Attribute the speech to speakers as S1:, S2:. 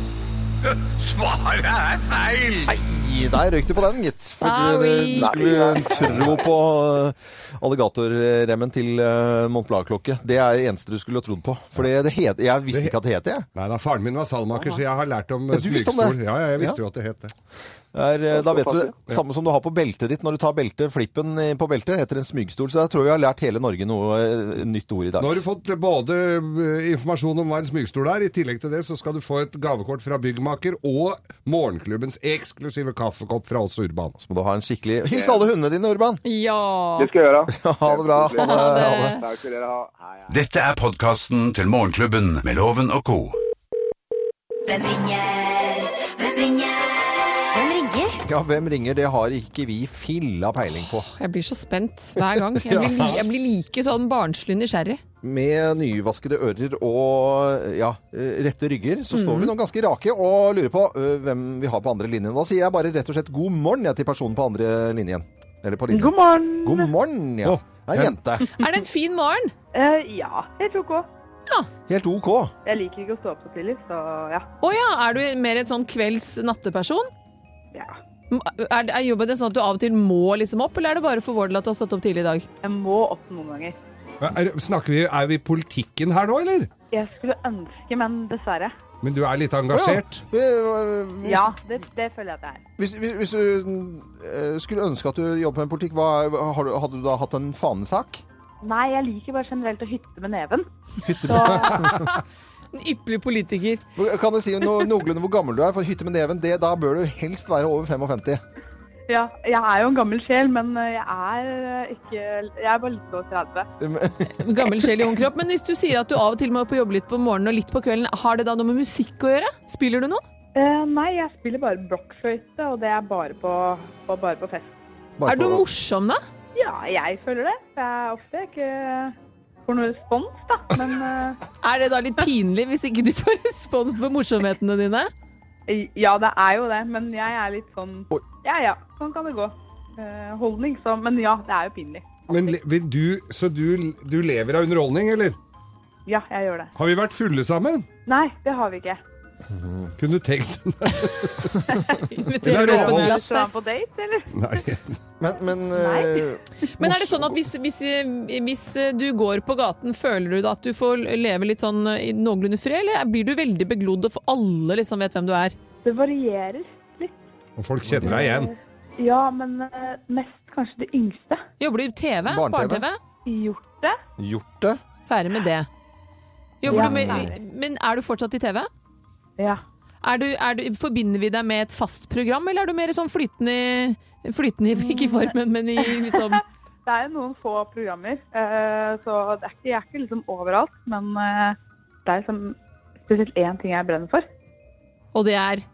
S1: Svaret er feil!
S2: Nei, der røyk du på den, gitt. For eh,
S3: Sorry.
S2: du, du skulle tro på eh, alligatorremmen til eh, Montblanc-klokke. Det er det eneste du skulle ha trodd på. For det, det het, jeg visste ikke at det het det.
S4: Nei da, faren min var salmaker, så jeg har lært om
S2: Ja, du visste om
S4: smygestol.
S2: det?
S4: Ja, ja, jeg
S2: Ja.
S4: visste jo at det het det.
S2: Er, eh, da vet du det. Samme som du har på beltet ditt. Når du tar beltet, flippen eh, på beltet heter en smygestol. Så jeg tror vi har lært hele Norge noe eh, nytt ord i dag.
S4: Nå har du fått både eh, informasjon om hva en smygestol er. I tillegg til det så skal du få et gavekort fra byggmaker og morgenklubbens eksklusive kaffekopp fra oss Urban.
S2: Så må du ha en skikkelig Hils alle hundene dine, Urban!
S3: Ja.
S5: Det skal jeg gjøre.
S2: Ha det bra. Ha det. Ha det.
S5: Takk skal dere ha. Hei, hei.
S1: Dette er podkasten til Morgenklubben med Loven og co.
S6: Hvem ringer? Hvem ringer? Hvem ringer?
S2: Ja, hvem ringer? Det har ikke vi filla peiling på.
S3: Jeg blir så spent hver gang. Jeg blir, li- jeg blir like sånn barnslig nysgjerrig.
S2: med nyvaskede ører og ja, eh, rette rygger, så står
S7: Mhm.
S2: vi nå ganske rake og lurer på øh, hvem vi har på andre linjen. Da sier jeg bare rett og slett god morgen jeg, til personen på andre linjen. Eller på linjen.
S7: God morgen.
S2: God morgen, ja.
S4: Å,
S2: Det er en jente.
S3: Er det en fin morgen?
S7: Eh, ja, helt OK.
S2: Helt OK.
S7: Jeg liker ikke å stå opp så tidlig, så ja.
S3: Å ja, er du mer en sånn kvelds-natteperson?
S7: ja.
S3: Er, er jobben din sånn at du av og til må liksom opp, eller er det bare for vår del at du har stått opp tidlig i dag?
S7: Jeg må opp noen ganger.
S4: Er, snakker vi, er vi i politikken her nå, eller?
S7: Jeg skulle ønske, men dessverre.
S4: Men du er litt engasjert?
S2: Å ja. Øh, Hvis,
S7: Ja, det, det føler jeg at jeg er.
S2: hvis, hvis, hvis du øh, skulle ønske at du jobbet med politikk, hva, har du- hadde du da hatt en fanesak?
S7: Nei, jeg liker bare generelt å hytte med neven.
S2: Hytte
S7: Så
S3: En ypperlig politiker.
S2: Kan du si no, noenlunde hvor gammel du er? For hytte med neven, det, da bør du helst være over 55.
S7: ja, jeg er jo en gammel sjel, men jeg er eh, ikke Jeg er bare litt over 30.
S3: Gammel sjel i ung kropp. Men hvis du sier at du av og til må opp og jobbe litt på morgenen og litt på kvelden, har det da noe med musikk å gjøre? Spiller du noe?
S7: Eh, nei, jeg spiller bare blokkfløyte, og det er bare på, på, bare på fest.
S2: Bare
S3: Er du
S2: på-
S3: morsom, da?
S7: Ja, jeg føler det. Jeg er ofte ikke får noe respons, da. Men eh,
S3: Er det da litt pinlig hvis ikke du får respons på morsomhetene dine?
S7: ja, det er jo det. Men jeg er litt sånn
S2: Oi.
S7: Ja ja, sånn kan det gå. Eh, holdning, så Men ja, det er jo pinlig.
S4: Men le- vil du, så du, du lever av underholdning, eller?
S7: Ja, jeg gjør det.
S4: Har vi vært fulle sammen?
S7: Nei, det har vi ikke.
S4: Kunne du tenkt
S3: Inviterer dere på et
S7: Skal
S3: glass
S7: vi
S3: der?
S7: være på date, eller?
S4: Nei.
S2: Men, men
S7: Nei.
S2: øh,
S3: Men er det sånn at hvis, hvis, hvis du går på gaten, føler du da at du får leve litt sånn i noenlunde fred, eller blir du veldig beglodd og for alle liksom vet hvem du er?
S7: Det varierer litt.
S4: Og folk kjenner deg igjen.
S7: Ja, men eh, mest kanskje det yngste.
S3: Jobber du i TV?
S2: Barne-TV?
S3: Barne-TV?
S7: Gjort det.
S2: Gjort det?
S3: Ferdig med det. Jobber
S7: Ja,
S3: du med,
S7: ferdig.
S3: men er du fortsatt i TV?
S7: Ja.
S3: Er du, er du, forbinder vi deg med et fast program, eller er du mer sånn flytende, i- flytende i-
S7: Mm.
S3: ikke i formen, men i liksom
S7: Det er jo noen få programmer, eh, så det er ikke, jeg er ikke liksom overalt. Men eh, det er liksom spesielt én ting jeg brenner for.
S3: Og det er